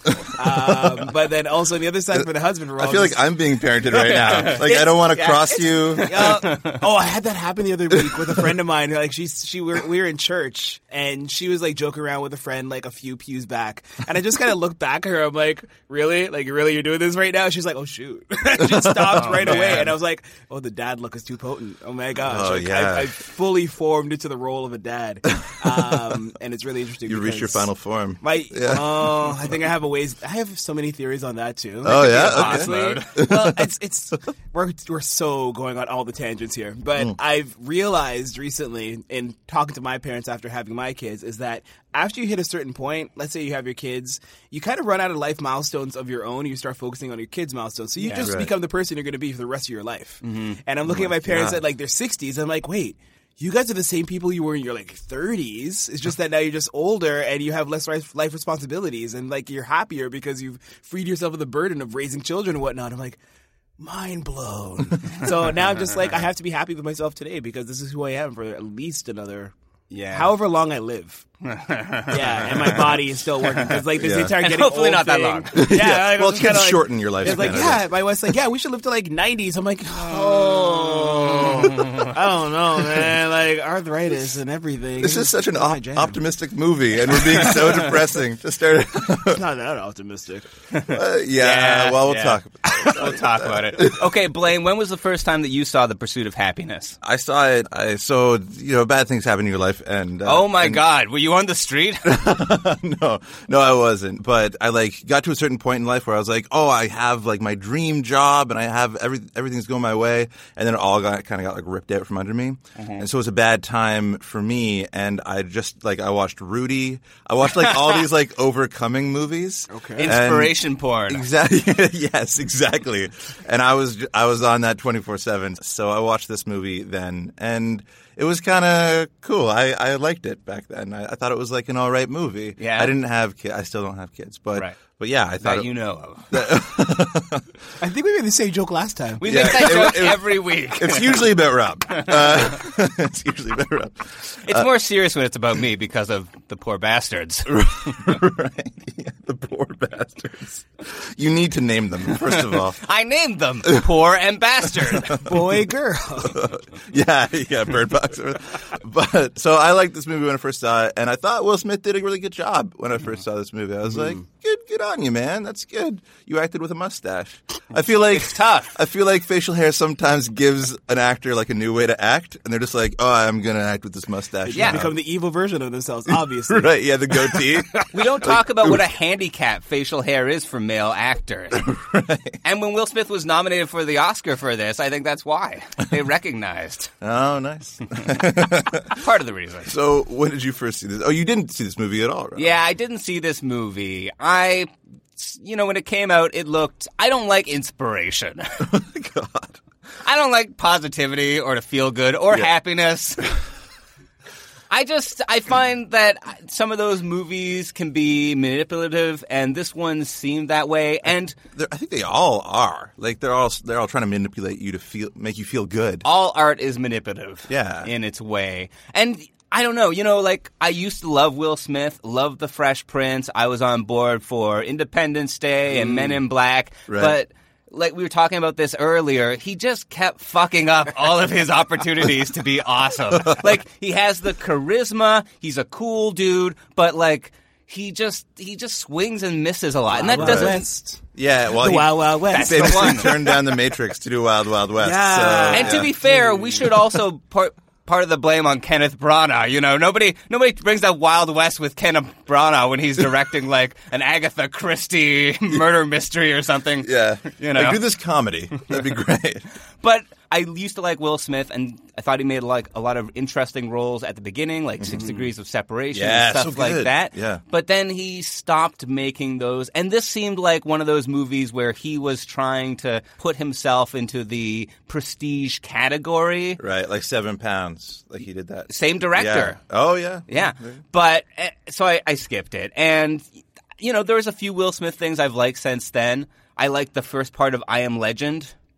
um, but then also on the other side for the husband role, I feel like is- I'm being parented right now. Like I don't want to Yeah. cross you. yeah. oh, I had that happen the other week with a friend of mine. Like she's she we were, we were in church and she was like joking around with a friend like a few pews back, and I just kind of looked back at her. I'm like, really? Like really? You're doing this right now? She's like, oh shoot! she stopped Oh, right away, and I was like, oh, the dad look is too potent. Oh my gosh! Oh, Like, yeah. I, I fully formed into the role of a dad, um, and it's really interesting. You reach your because final form. My oh, I think I have a ways. I have so many theories on that too. Oh, yeah? honestly. well, it's it's we're we're so going on all the tangents here, but Mm. I've realized recently in talking to my parents after having my kids is that after you hit a certain point, let's say you have your kids, you kind of run out of life milestones of your own. You start focusing on your kids' milestones, so you just become the person you're going to be for the rest of your life. Mm-hmm. And I'm Oh looking at my parents at like their 60s. I'm like, wait. You guys are the same people you were in your like 30s. It's just that now you're just older and you have less life life responsibilities and like you're happier because you've freed yourself of the burden of raising children and whatnot. I'm like, mind blown. so now I'm just like, I have to be happy with myself today because this is who I am for at least another. Yeah. However long I live, yeah, and my body is still working because like this Yeah. entire And getting hopefully old not that thing- long. Yeah, like, Well, I'm kids just kinda like- shorten your It's like lifespan, I yeah, my wife's like yeah, we should live to like 90s. I'm like, oh, I don't know, man, like arthritis and everything. This is such an op- jam. optimistic movie, and we're being so depressing to start. It's not that optimistic. Uh, yeah, well, we'll yeah. talk. We'll talk about it. Okay, Blaine, when was the first time that you saw The Pursuit of Happiness? I saw it. I so you know bad things happen in your life, and uh, Oh my and- God, were you on the street? no, no, I wasn't. But I like got to a certain point in life where I was like, oh, I have like my dream job, and I have every everything's going my way, and then it all got kind of got like ripped out from under me, Mm-hmm. and so it was a bad time for me. And I just like I watched Rudy, I watched like all these like overcoming movies, okay, Inspiration porn. Exactly. yes, exactly. And I was I was on that twenty four seven. So I watched this movie then, and it was kind of cool. I, I liked it back then. I, I thought it was like an all right movie. Yeah. I didn't have kids. I still don't have kids, but Right. but yeah, I thought That it- you know of. I think we made the same joke last time. We Yeah, make that it- joke it- every week. It's usually about Rob. Uh, it's usually about Rob. It's more serious when it's about me because of the poor bastards. right. Yeah, the poor bastards. You need to name them first of all. I named them poor and bastard. Boy, girl. yeah, yeah, Bird Box. but so Hmm. I liked this movie when I first saw it, and I thought Will Smith did a really good job when I first saw this movie. I was like, good, good on you, man. That's good. You acted with a mustache. I feel like It's tough. I feel like facial hair sometimes gives an actor like a new way to act, and they're just like, "Oh, I'm gonna act with this mustache." Yeah. now." become the evil version of themselves, obviously. right. Yeah, the goatee. We don't talk about what a handicap facial hair is for male actors. And when Will Smith was nominated for the Oscar for this, I think that's why. They recognized. oh, nice. Part of the reason. so, when did you first see this? Oh, you didn't see this movie at all, right? Yeah, I didn't see this movie. I, you know, when it came out, it looked. I don't like inspiration. Oh God. I don't like positivity or to feel good or happiness. I just I find that some of those movies can be manipulative, and this one seemed that way. And They're, I think they all are. Like they're all they're all trying to manipulate you to feel make you feel good. all art is manipulative Yeah. in its way and i don't know you know like i used to love will smith love the fresh prince i was on board for independence day and men in black Mm. Right. but like we were talking about this earlier, he just kept fucking up all of his opportunities to be awesome. Like he has the charisma, he's a cool dude, but like he just he just swings and misses a lot, and that Wild doesn't West. Yeah, well, The he Wild Wild West. famously the one. turned down the Matrix to do Wild Wild West. Yeah. so, And yeah. to be fair, Hmm. we should also part part of the blame on Kenneth Branagh. You know, nobody nobody brings up Wild West with Kenneth Branagh when he's directing like an Agatha Christie murder mystery or something. yeah, you know. Like, do this comedy. That'd be great. But I used to like Will Smith, and I thought he made like a lot of interesting roles at the beginning, like Six Degrees of Separation Mm-hmm. Yeah, and stuff so like good. that. Yeah. But then he stopped making those, and this seemed like one of those movies where he was trying to put himself into the prestige category. right, like seven pounds. Like he did that. Same director. Yeah. Oh yeah. Yeah. Mm-hmm. But eh, so I, I skipped it. And, you know, there's a few Will Smith things I've liked since then. I liked the first part of I Am Legend.